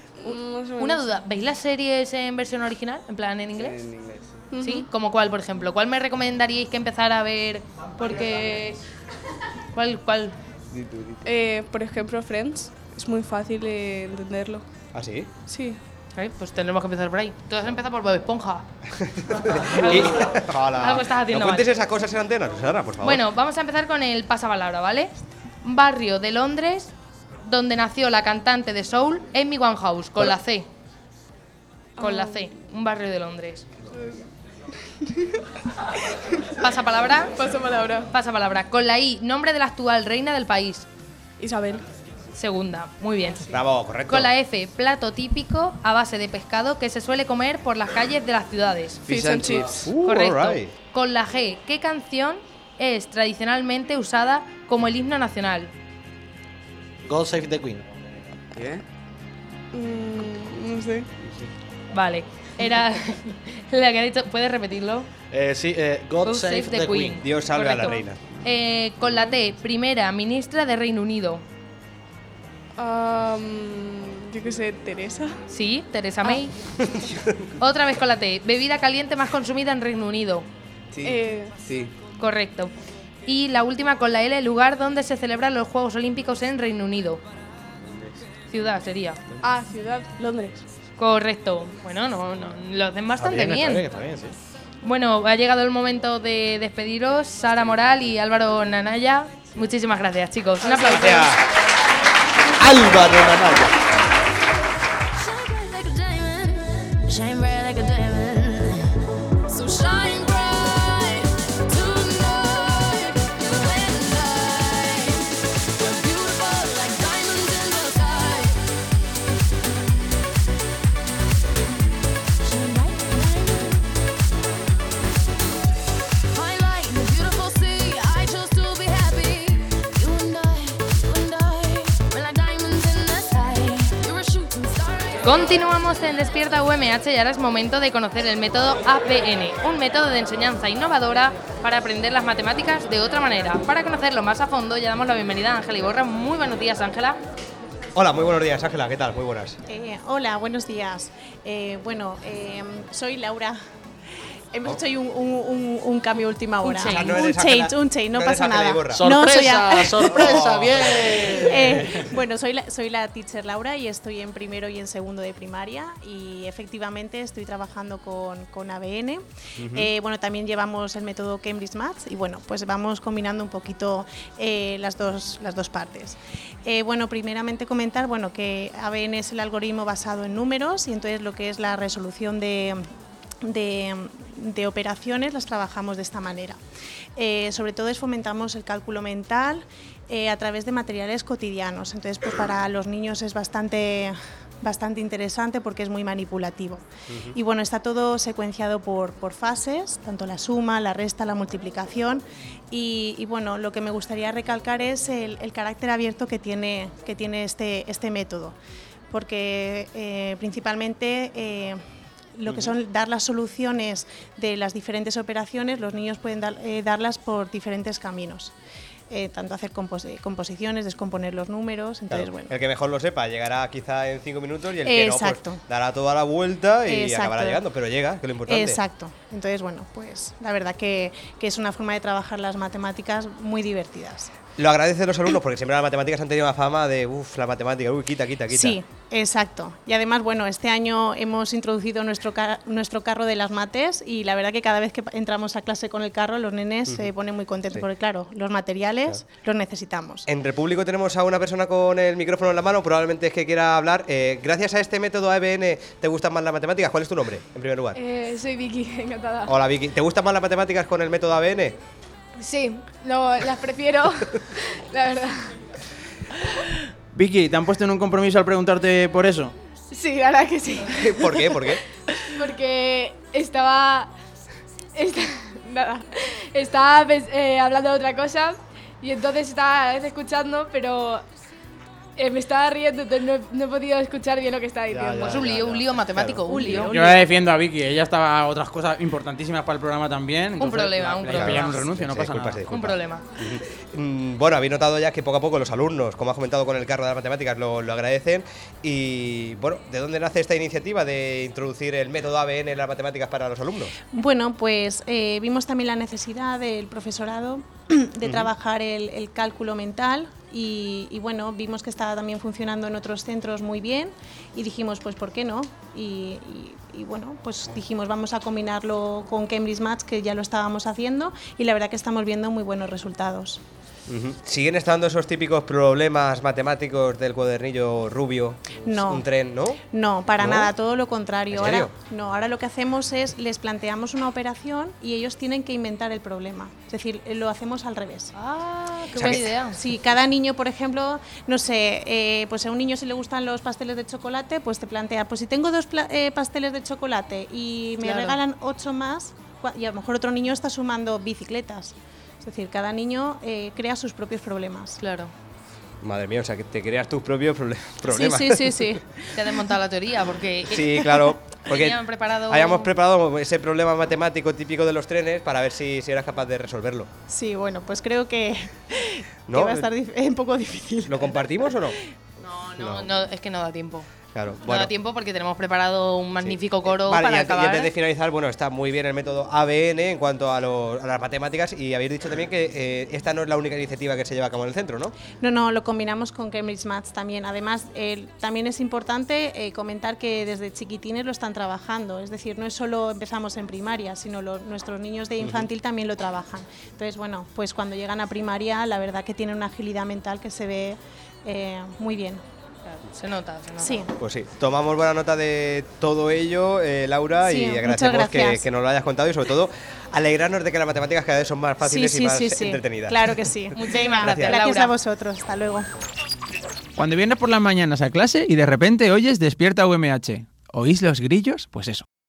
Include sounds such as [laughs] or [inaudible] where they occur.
mm, una duda, ¿veis las series en versión original? ¿En plan en inglés? En inglés. ¿Sí? ¿Como cuál, por ejemplo? ¿Cuál me recomendaríais que empezara a ver? Porque... ¿Cuál, cuál? Di tú, di tú. eh, por ejemplo, Friends, es muy fácil eh, entenderlo. ¿Ah, sí? [laughs] Sí. pues tendremos que empezar por ahí. Tú has empezado por Bob Esponja. Y- Algo estás haciendo No cuentes mal. esas cosas en antena, Sara, por favor. Bueno, vamos a empezar con el pasapalabra, ¿vale? Barrio de Londres donde nació la cantante de soul Amy Winehouse con la C. Con la C, un barrio de Londres. Pasa palabra. Pasa palabra. Pasa palabra. Con la I, nombre de la actual reina del país. Isabel. Segunda, muy bien. Bravo, correcto. Con la E, F, plato típico a base de pescado que se suele comer por las calles de las ciudades. Fish and chips. Uh, Correcto. alright. Con la G, ¿qué canción es tradicionalmente usada como el himno nacional? God Save the Queen. ¿Qué? no sé. Vale, era [laughs] la que ha dicho. ¿Puedes repetirlo? Eh, sí, eh, God, Save, the, Queen. Dios salve a la reina. Correcto. Eh, con la T, primera ministra de Reino Unido. Um, yo qué sé, Teresa. Sí, Teresa May. Ah. Otra vez con la T, bebida caliente más consumida en Reino Unido. Sí. Eh. Sí. Correcto. Y la última con la L, lugar donde se celebran los Juegos Olímpicos en Reino Unido. Ciudad sería. Ah, ciudad, Londres. Correcto. Bueno, no, no, lo hacen bastante Está bien, está bien, está bien, Bueno, ha llegado el momento de despediros. Sara Moral y Álvaro Nanaya. Muchísimas gracias, chicos. Un aplauso. Álvaro Nanaya. Shine bright like a diamond. So shine bright tonight. You and I, we're beautiful like diamonds in the sky. Shine bright, diamond. I like the beautiful sea. I chose to be happy. You and I, you and I, we're like diamonds in the sky. You're a shooting star. Continuamos en Despierta UMH y ahora es momento de conocer el método APN, un método de enseñanza innovadora para aprender las matemáticas de otra manera. Para conocerlo más a fondo, ya damos la bienvenida a Ángela Iborra. Muy buenos días, Ángela. Hola, muy buenos días, Ángela, ¿qué tal? Muy buenas. Eh, hola, buenos días. Eh, bueno, eh, soy Laura. Hemos hecho ahí un, un- un- un cambio a última hora. change. O sea, no un eres change, Ángela- un change, no, no eres pasa Ángela nada. Iborra. No, soy Sorpresa, [laughs] sorpresa, bien. Eh, bueno, soy la, soy la teacher Laura y estoy en primero y en segundo de primaria y efectivamente estoy trabajando con, con ABN. Ujú. Eh, bueno, también llevamos el método Cambridge Maths y bueno, pues vamos combinando un poquito eh, las, dos, las dos partes. Eh, bueno, primeramente comentar bueno, que ABN es el algoritmo basado en números y entonces lo que es la resolución de, de, de operaciones las trabajamos de esta manera. Eh, sobre todo es fomentamos el cálculo mental eh, a través de materiales cotidianos. Entonces, pues para los niños es bastante, bastante interesante porque es muy manipulativo. Y bueno, está todo secuenciado por, por fases, tanto la suma, la resta, la multiplicación. Y, y, bueno, lo que me gustaría recalcar es el, el carácter abierto que tiene, que tiene este, este método, porque eh, principalmente eh, lo que son dar las soluciones de las diferentes operaciones, los niños pueden dar- eh, darlas por diferentes caminos. eh, tanto hacer compos- eh, composiciones, descomponer los números. Entonces, Claro, bueno. El que mejor lo sepa llegará quizá en cinco minutos y el que Exacto. no pues, dará toda la vuelta y Exacto. acabará llegando, pero llega, que es lo importante. Exacto. Entonces, bueno, pues la verdad que, que es una forma de trabajar las matemáticas muy divertidas. Lo agradecen los alumnos porque siempre las matemáticas han tenido la fama de, uff, la matemática, uy, quita, quita, quita. Sí, exacto. Y además, bueno, este año hemos introducido nuestro, ca- nuestro carro de las mates y la verdad que cada vez que pa- entramos a clase con el carro, los nenes se Ujú. ponen muy contentos Sí. porque, claro, los materiales los necesitamos. En Repúblico tenemos a una persona con el micrófono en la mano, probablemente es que quiera hablar. Eh, gracias a este método ABN, ¿te gustan más las matemáticas? ¿Cuál es tu nombre, en primer lugar? Eh, soy Vicky, [laughs] encantada. Oh. Hola Vicky, ¿te gustan más las matemáticas con el método ABN? Sí, no, las prefiero, [laughs] la verdad. Vicky, ¿te han puesto en un compromiso al preguntarte por eso? Sí, la verdad que sí. [laughs] ¿Por qué? ¿Por qué? Porque estaba... esta- [laughs] nada. Estaba pens- eh, hablando de otra cosa y entonces estaba a la vez escuchando, pero eh, me estaba riendo, entonces no, he- no he podido escuchar bien lo que estaba diciendo. Pues un lío, un lío matemático, un lío. Yo la defiendo a Vicky, ella estaba a otras cosas importantísimas para el programa también. entonces, problema, la- un la problema. pillan renuncio, no Se pasa disculpa, se nada. Un problema. Mm, Bueno, habéis notado ya que poco a poco los alumnos, como has comentado con el carro de las matemáticas, lo, lo agradecen. Y bueno, ¿de dónde nace esta iniciativa de introducir el método ABN en las matemáticas para los alumnos? Bueno, pues eh, vimos también la necesidad del profesorado [clears throat] de Ujú. trabajar el, el cálculo mental y, y bueno, vimos que estaba también funcionando en otros centros muy bien y dijimos, pues ¿por qué no? Y, y- y, bueno, pues dijimos, vamos a combinarlo con Cambridge Maths, que ya lo estábamos haciendo y la verdad que estamos viendo muy buenos resultados. ¿Siguen estando esos típicos problemas matemáticos del cuadernillo rubio? No. Un tren, ¿no? No, para ¿No? nada, todo lo contrario. ¿En serio? Ahora, no, ahora lo que hacemos es les planteamos una operación y ellos tienen que inventar el problema. Es decir, lo hacemos al revés. Ah, O sea, que- Sí, cada niño, por ejemplo, no sé, eh, pues a un niño si le gustan los pasteles de chocolate, pues te plantea, pues si tengo dos pla- eh, pasteles de chocolate y me Claro. regalan ocho más, cua- y a lo mejor otro niño está sumando bicicletas. Es decir, cada niño eh, crea sus propios problemas. Claro. Madre mía, o sea, que te creas tus propios proble- Sí, problemas. sí, sí, sí. Te has desmontado la teoría porque. Sí, [laughs] claro. Porque Tenían preparado- habíamos preparado ese problema matemático típico de los trenes para ver si, si eras capaz de resolverlo. Sí, bueno, pues creo que, [laughs] ¿No? que va a estar dif- un poco difícil. ¿Lo compartimos o no? No, no, no, es que no da tiempo. Claro, No bueno. da tiempo porque tenemos preparado un magnífico coro Vale, y ante- para y acabar. antes de finalizar, bueno, está muy bien el método ABN en cuanto a, los- a las matemáticas y habéis dicho también que eh, esta no es la única iniciativa que se lleva a cabo en el centro, ¿no? No, no, lo combinamos con Cambridge Maths también. Además, eh, también es importante eh, comentar que desde chiquitines lo están trabajando. Es decir, no es solo empezamos en primaria, sino lo- nuestros niños de Ujú. infantil también lo trabajan. Entonces, bueno, pues cuando llegan a primaria, la verdad que tienen una agilidad mental que se ve eh, muy bien. Se nota, se nota. Sí. Pues sí, tomamos buena nota de todo ello, eh, Laura, Sí, y muchas agradecemos que, gracias. que nos lo hayas contado y sobre todo alegrarnos de que las matemáticas cada vez son más fáciles sí, y sí, más sí, sí. entretenidas. Claro que sí. Muchísimas gracias, Gracias Laura. [laughs] a vosotros. Hasta luego. Cuando vienes por las mañanas a clase y de repente oyes Despierta UMH, ¿oís los grillos? Pues eso.